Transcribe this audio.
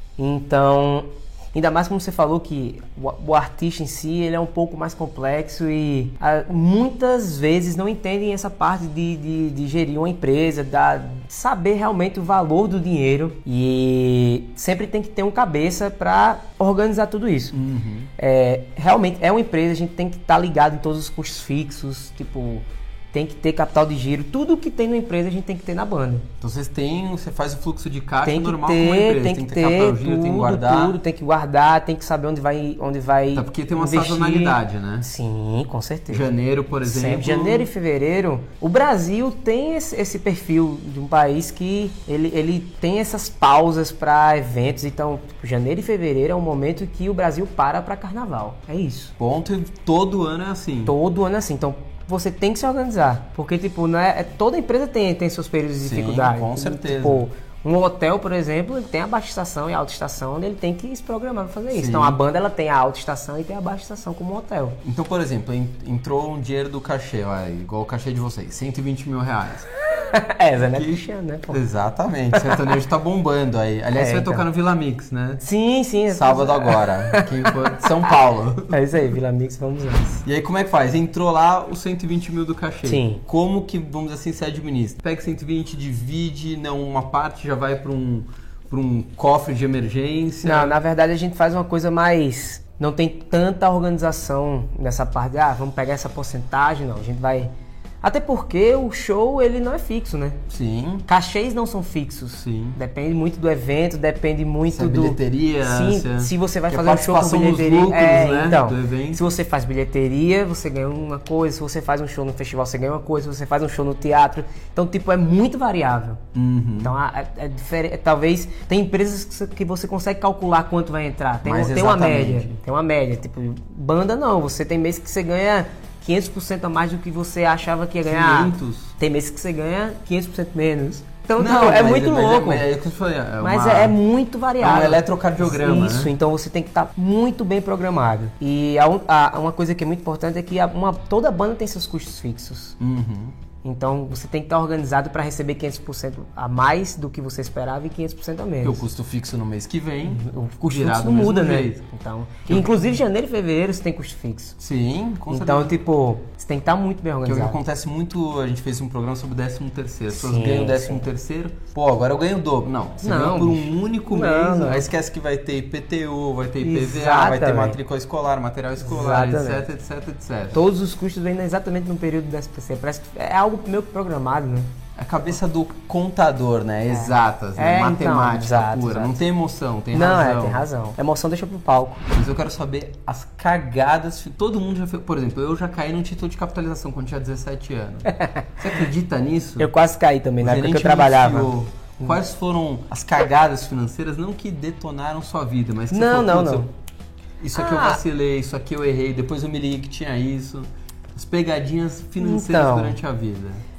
Então, Ainda mais como você falou que o, o artista em si ele é um pouco mais complexo e ah, muitas vezes não entendem essa parte de, de, de gerir uma empresa, da, de saber realmente o valor do dinheiro e sempre tem que ter um cabeça para organizar tudo isso. É, realmente é uma empresa, a gente tem que estar ligado em todos os custos fixos, tipo, tem que ter capital de giro, tudo que tem numa empresa a gente tem que ter na banda. Então vocês têm, você faz o fluxo de caixa Tem que normal com uma ter, empresa, tem que giro, ter, tudo, tem que guardar. tudo, tem que guardar, tem que saber onde vai, onde vai Até porque tem uma investir. sazonalidade, né? Sim, com certeza. Janeiro, por exemplo. Sempre. Janeiro e fevereiro, o Brasil tem esse, esse perfil de um país que ele, ele tem essas pausas para eventos. Então, tipo, janeiro e fevereiro é um momento que o Brasil para para carnaval. É isso. Ponto, e todo ano é assim. Todo ano é assim. Então, você tem que se organizar. Porque, tipo, não é, é- toda empresa tem, tem seus períodos de Sim, dificuldade. com certeza. Tipo, um hotel, por exemplo, ele tem a baixa estação e a alta estação, onde ele tem que se programar para fazer isso. Sim. Então, a banda ela tem a alta estação e tem a baixa estação como um hotel. Então, por exemplo, en- entrou um dinheiro do cachê, ó, igual o cachê de vocês, 120 mil reais. é, Zé Neto Cristiano, né? pô? Exatamente, sertanejo tá bombando aí. Aliás, É, você vai então. tocar no Vila Mix, né? Sim, sim. é- Sábado agora, quem for de São Paulo. É isso aí, Vila Mix, vamos nessa. E aí, como é que faz? Entrou lá os 120 mil do cachê. Sim. Como que, vamos dizer assim, se administra? Pega 120, divide, não, uma parte já vai pra um, pra um cofre de emergência. Não, na verdade a gente faz uma coisa mais. Não tem tanta organização nessa parte de, ah, vamos pegar essa porcentagem, não. A gente vai. Até porque o show ele não é fixo, né? Sim. Cachês não são fixos. Sim. Depende muito do evento, depende muito Se é do. bilheteria, Sim, se é- se você vai que é fazer um show com participação nos bilheteria. lucros, é, né, então, do evento. se você faz bilheteria, você ganha uma coisa. Se você faz um show no festival, você ganha uma coisa. Se você faz um show no teatro. Então, tipo, é muito variável. Uhum. Então, a- a- é diferente. Talvez. Tem empresas que você, que você consegue calcular quanto vai entrar. Tem, um, Mas tem uma exatamente. média. Tem uma média. Tipo, banda não. Você tem mês que você ganha 500% a mais do que você achava que ia ganhar. 500? Tem meses que você ganha 500% menos. Então, Não, não, é mas- muito mas louco. É, é, o que eu falei, é Mas uma- é, é muito variável. É um eletrocardiograma, Isso, né? então você tem que estar muito bem programado. E a, un- a- uma coisa que é muito importante é que a- uma, toda banda tem seus custos fixos. Uhum. Então você tem que estar organizado para receber 500% a mais do que você esperava e 500% a Porque o menos. custo fixo no mês que vem. O custo virá fixo do não mesmo muda, né? jeito. Então, inclusive janeiro e fevereiro você tem custo fixo. Sim, com certeza. Então, tipo, você tem que estar muito bem Que é o que organizado. acontece muito, a gente fez um programa sobre o 13 terceiro. As pessoas Sim, ganham o 13 terceiro, pô, agora eu ganho o dobro. Não, você Não, ganha por um bicho. único Não, mês, não. aí esquece que vai ter IPTU, vai ter IPVA, vai ter Exatamente. matrícula escolar, material escolar, Exatamente. etc, etc, etc. Todos os custos vêm exatamente no período do SPC. Parece que é algo meio que programado, né? É A cabeça do contador, né? Exatas, né? É, então, Matemática exato, pura. exato. Não tem emoção, tem não, razão. é, tem razão. A emoção deixa pro palco. Mas eu quero saber as cagadas. Todo mundo já fez. Por exemplo, eu já caí num título de capitalização quando tinha 17 anos. Você acredita nisso? Eu quase caí também, na época que eu Gerente trabalhava. anunciou. Quais foram as cagadas financeiras, não que detonaram sua vida, mas que Não, você falou, não, "Putz, não. eu- Isso aqui eu Ah. vacilei, isso aqui eu errei, depois eu me liguei que tinha isso. As pegadinhas financeiras Então. durante a vida.